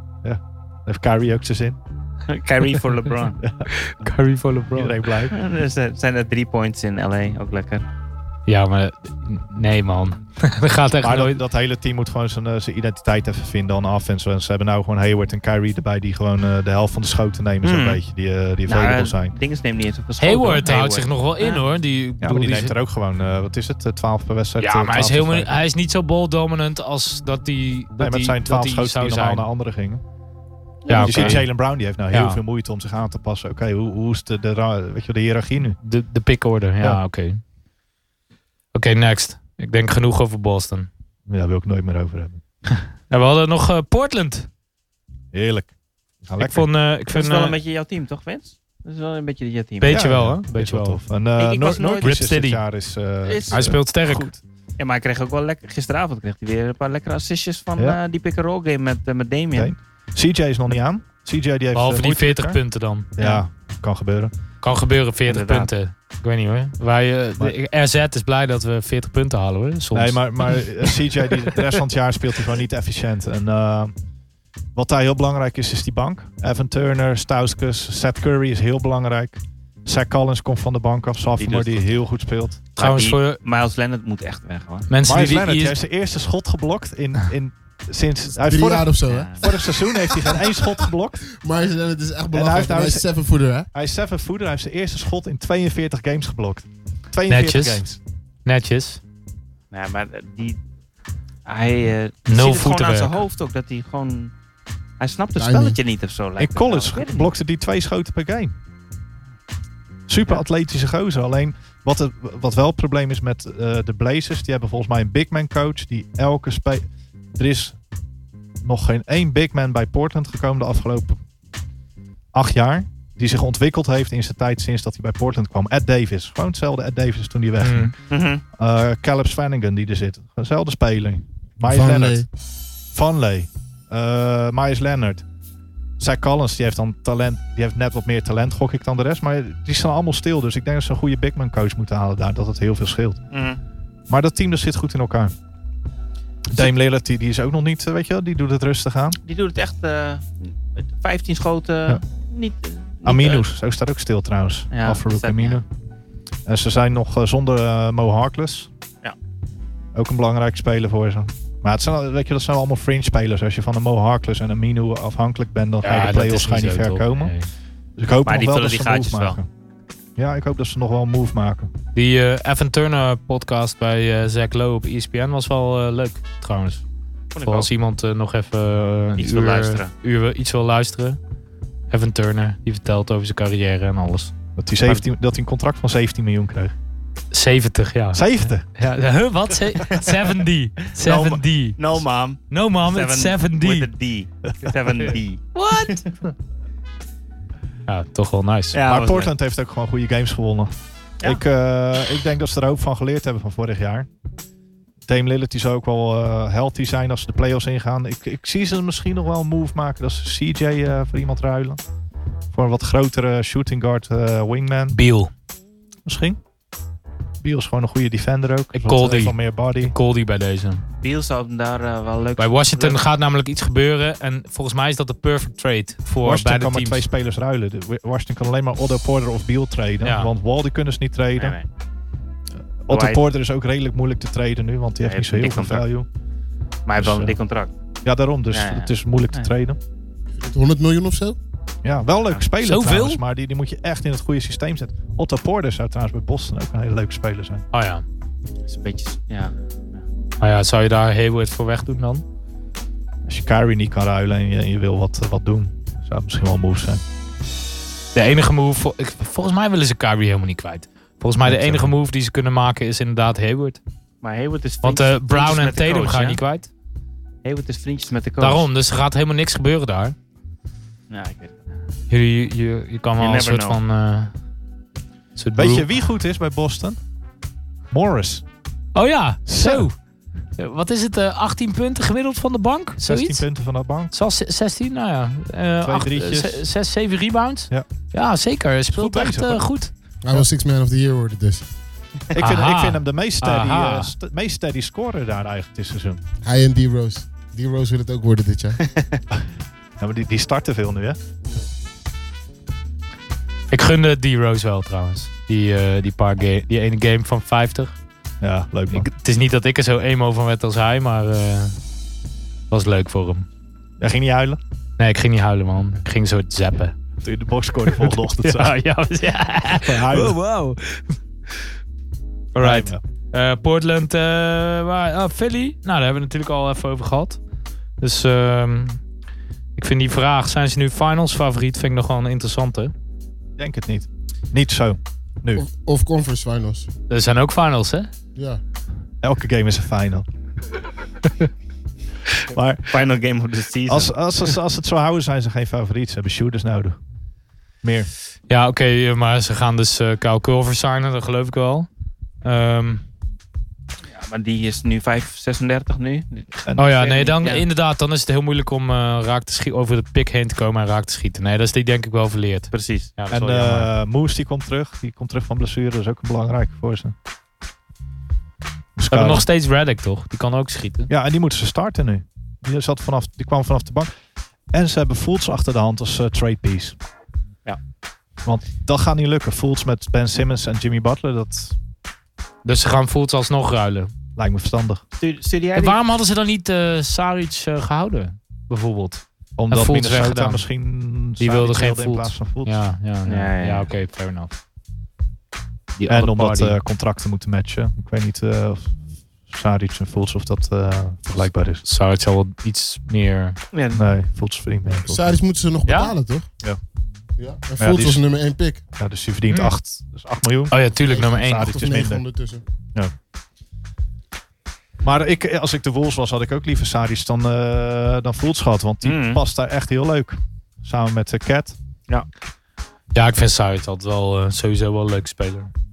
Dan heeft Kyrie ook zijn zin. Kyrie voor LeBron. Kyrie voor LeBron. Iedereen blij. Er zijn- dus, eh, zijn er drie points in LA, ook lekker. Ja, maar nee man. dat gaat echt Maar nooit. dat, dat hele team moet gewoon zijn, eh, zijn identiteit even vinden aan offense. En ze hebben nou gewoon Hayward en Kyrie erbij die gewoon eh, de helft van de schoten nemen zo'n Hmm. beetje. Die, eh, die Nou, available eh, zijn. Dinges neemt niet eens op een Hayward houdt zich nog wel in Ja. hoor. Die, ik bedoel, Ja, maar die die neemt zit- er ook gewoon, eh, wat is het, eh, 12 per wedstrijd. ja, eh, maar hij is, 12 helemaal, tot vijf. hij is niet zo ball dominant als dat hij dat Nee, maar hij- het zijn dat 12 hij schoten zou die normaal zijn. naar anderen gingen. Ja, Je oké. ziet Jalen Brown, die heeft nou heel Ja. veel moeite om zich aan te passen. Oké, hoe, hoe is de, de, ra- weet je, wel, de hiërarchie nu? De, de pick order. Ja, Ja. oké. Oké, next. Ik denk genoeg over Boston. Ja, daar wil ik nooit meer over hebben. En we hadden nog eh, Portland. Heerlijk. Ga Ik lekker. vond, eh, ik Dat vind is wel eh, een beetje jouw team, toch Vince? Dat is wel een beetje jouw team. Beetje- wel, hè? dat is Beetje wel. tof. En eh, Ik- ik was Noord- nooit- Noordwich Rip is dit City. jaar is... eh, Is- hij speelt sterk. Goed. Ja, maar hij kreeg ook wel lekker. Gisteravond kreeg hij weer een paar lekkere assistjes van Ja. eh, die pick-and-roll game met, eh, met Damien. Dame. CJ is nog niet aan. CJ die heeft... eh, Behalve die moeite 40 met punten dan. elkaar. Ja, kan gebeuren. Kan gebeuren, 40 Inderdaad. punten. Ik weet niet hoor. Wij, eh, de- RZ is blij dat we 40 punten halen hoor. Soms. Nee, maar, maar eh, CJ die de rest van het jaar speelt hij gewoon niet efficiënt. En eh, wat daar heel belangrijk is, is die bank. Evan Turner, Stauskas, Seth Curry is heel belangrijk. Zach Collins komt van de bank af, sophomore doet die, het heel goed speelt. Trouwens, Maar die- voor Miles Leonard moet echt weg, hoor. mensen Miles die, Leonard, die die heeft zijn eerste schot geblokt in, in sinds hij heeft Drie vorig, jaar of zo, hè? Ja. vorig seizoen heeft hij geen één schot geblokt. Maar het is echt hij heeft belangrijk. nou Hij is eens- seven footer, hè? Hij is seven footer, hij heeft zijn eerste schot in 42 games geblokt. 42 Netjes. games. netjes. Nee, maar eh, die... Hij eh Nul ziet het gewoon aan voetenwerk. zijn hoofd ook, dat hij gewoon... Hij snapt het Timing. spelletje niet of zo. lijkt In het wel. college Ik weet het niet. blokte die twee schoten per game. Super atletische gozer. Alleen wat, het, wat wel het probleem is met eh, de Blazers. Die hebben volgens mij een big man coach. Die elke spe Er is nog geen één big man bij Portland gekomen de afgelopen acht jaar. Die zich ontwikkeld heeft in zijn tijd sinds dat hij bij Portland kwam. Ed Davis. Gewoon hetzelfde Ed Davis toen hij weg. Mm. Mhm. Eh, Caleb Swanigan die er zit. Hetzelfde speler. Miles Van Leonard. Lee. Vanley, eh Myers Leonard. Zach Collins, die heeft dan talent. Die heeft net wat meer talent, gok ik, dan de rest. Maar die staan allemaal stil. Dus ik denk dat ze een goede big man coach moeten halen daar. Dat het heel veel scheelt. Mhm. Maar dat team dat zit goed in elkaar. Dame Lillard, die, die is ook nog niet, eh, weet je wel, die doet het rustig aan. Die doet het echt eh, met 15 schoten. Ja. Niet, eh, niet, Aminu, zo staat ook stil trouwens. Ja, Ja, Farouk staat- Aminu. ja. En ze zijn nog eh, zonder eh, Mo Harkless. Ja. Ook een belangrijke speler voor ze. Maar het zijn, al- weet je, dat zijn allemaal fringe spelers. Als je van een Mo Harkless en Aminu afhankelijk bent, dan ga je de play-offs ga je niet ver komen. Dus ik hoop Maar nog die vullen wel die dat ze een move gaatjes wel. maken. Ja, ik hoop dat ze nog wel een move maken. Die eh Evan Turner podcast bij eh Zack Lowe op ESPN was wel eh, leuk trouwens. eh, vond ik Voor als iemand eh, nog even eh, een Iets uur, wil luisteren. uur iets wil luisteren. Evan Turner, die vertelt over zijn carrière en alles. Dat hij, 17, dat hij een contract van 17 miljoen kreeg. 70 jaar. 70? Ja, huh, wat? Ze- 70. 70. wel. No, mom. No man, it's Seven- 70. With a D. 7D. What? Ja, toch wel nice. Ja, maar was Portland heeft ook gewoon goede games gewonnen. Ja. Ik, eh, ik denk dat ze er ook van geleerd hebben van vorig jaar. Dame Lillard die zou ook wel eh, healthy zijn als ze de playoffs ingaan. Ik, ik zie ze misschien nog wel een move maken dat ze CJ eh, voor iemand ruilen. Voor een wat grotere shooting guard eh, wingman Biel. misschien. Beal is gewoon een goede defender ook. Ik Wat- call heeft die. wat meer body. Call die bij deze. Biel zou hem daar eh, wel leuk Bij Washington gaat namelijk iets gebeuren. En volgens mij is dat de perfect trade voor Washington kan beide maar teams. twee spelers ruilen. De- Washington kan alleen maar Otto Porter of Beal traden. Ja. Want Wall die kunnen ze niet traden. Nee, nee. Otto Dwight- Porter is ook redelijk moeilijk te traden nu. Want die Ja, heeft niet zo hij heel heeft veel een dik value. Maar hij heeft wel Dus, een eh, dik contract. Ja, daarom. Dus Ja, ja. het is moeilijk Ja. te traden. 100 miljoen of zo? Ja, wel leuk spelen Zoveel? trouwens, maar die, die moet je echt in het goede systeem zetten. Otto Porter zou trouwens bij Boston ook een hele leuke speler zijn. Oh ja. Dat is een beetje... Ja. Oh ja, zou je daar Hayward voor wegdoen dan? Als je Kyrie niet kan ruilen en je, en je wil wat, eh, wat doen, zou het misschien wel een move zijn. De enige move... vol- ik- volgens mij willen ze Kyrie helemaal niet kwijt. Volgens mij de Dat zou enige kunnen. move die ze kunnen maken is inderdaad Hayward. Maar dus Hayward is Want eh, vriendjes- vriendjes Brown en met de Tatum coach, gaan hè? niet kwijt. Hayward is dus vriendjes met de coach. Daarom, dus er gaat helemaal niks gebeuren daar. Ja, ik weet het. Je, je, je, je kan wel You een never soort know. van... eh, soort Weet je broer- wie goed is bij Boston? Morris. Oh ja, zo. Zo. Eh, Wat is het? eh, 18 punten gemiddeld van de bank? 16 Zoiets? punten van de bank. Zoals ze- 16, nou ja. eh Twee acht, drietjes. eh, ze- Zes, zeven rebounds. Ja. ja zeker. Hij speelt goed echt bezig, eh, hoor. goed. Hij was Six Man of the Year worden dus. Ik vind, Aha. ik vind hem de meest steady, Aha. eh, st- meest steady scorer daar eigenlijk dit seizoen. Hij en D-Rose. D-Rose wil het ook worden dit jaar. Ja, maar die, die starten veel nu, hè? Ik gunde D-Rose wel trouwens. Die, eh, die, paar ga- die ene game van 50. Ja, leuk man. Ik, het is niet dat ik er zo emo van werd als hij, maar eh was leuk voor hem. Hij ging niet huilen Nee, ik ging niet huilen man. Ik ging zo zappen. toen je de box scoorde volgende ochtend. ja, ja, Oh, ja. Huilen. Oh, wow. Alright. Eh, Portland, eh, waar, ah, Philly. Nou, daar hebben we natuurlijk al even over gehad. Dus ehm, ik vind die vraag, zijn ze nu finals favoriet, vind ik nog wel een interessante. Ik denk het niet. Niet zo. Nu. Of, of Conference Finals. Er zijn ook finals, hè? Ja. Elke game is een final. maar Final game of the season. Als, als, als, als het zo houden, zijn ze geen favoriet. Ze hebben shooters nodig. Meer. Ja, oké, eh, maar ze gaan dus eh Kyle Culver signen, dat geloof ik wel. Ehm, Ja, maar die is nu 5, 36 nu. oh ja, nee, niet, dan, ja. inderdaad, dan is het heel moeilijk om eh, raak te schieten, over de pick heen te komen en raak te schieten. Nee, dat is die denk ik wel verleerd. Precies. Ja, dat is En wel jammer. eh Moose die komt terug. Die komt terug van blessure. Dat is ook belangrijk voor ze. ze hebben nog steeds Reddick, toch? Die kan ook schieten. Ja, en die moeten ze starten nu. Die, zat vanaf, die kwam vanaf de bank. En ze hebben Fultz achter de hand als eh, trade piece. Ja. Want dat gaat niet lukken. Fultz met Ben Simmons en Jimmy Butler. Dat Dus ze gaan Fultz alsnog ruilen. lijkt me verstandig. Stuur, stuur jij En die? waarom hadden ze dan niet eh, Saric eh, gehouden, bijvoorbeeld? Omdat Fultz Minnesota weggedaan. misschien... Die Sadik wilde geen in Fultz. plaats van Fultz. Ja, ja, ja. Ja, ja. Ja, oké, fair enough. Die En other omdat party. eh, contracten moeten matchen. Ik weet niet eh, of Saric en Fultz of dat eh, vergelijkbaar is. Saric zal wel iets meer... Ja, Nee, Fultz verdient meer. Saric moeten ze nog Ja? betalen, toch? Ja. ja. En die Fultz is- was nummer 1 pick. Ja, dus je verdient Hm. 8 dus acht miljoen. Oh ja, tuurlijk, nummer Acht 1. Saric of is negen minder. ondertussen. Maar ik, als ik de Wolves was, had ik ook liever Saric dan, eh dan Fultz gehad. Want die Hmm. Mm. past daar echt heel leuk. Samen met de Cat. Ja, ik vind Saric altijd wel eh, sowieso wel een leuk speler.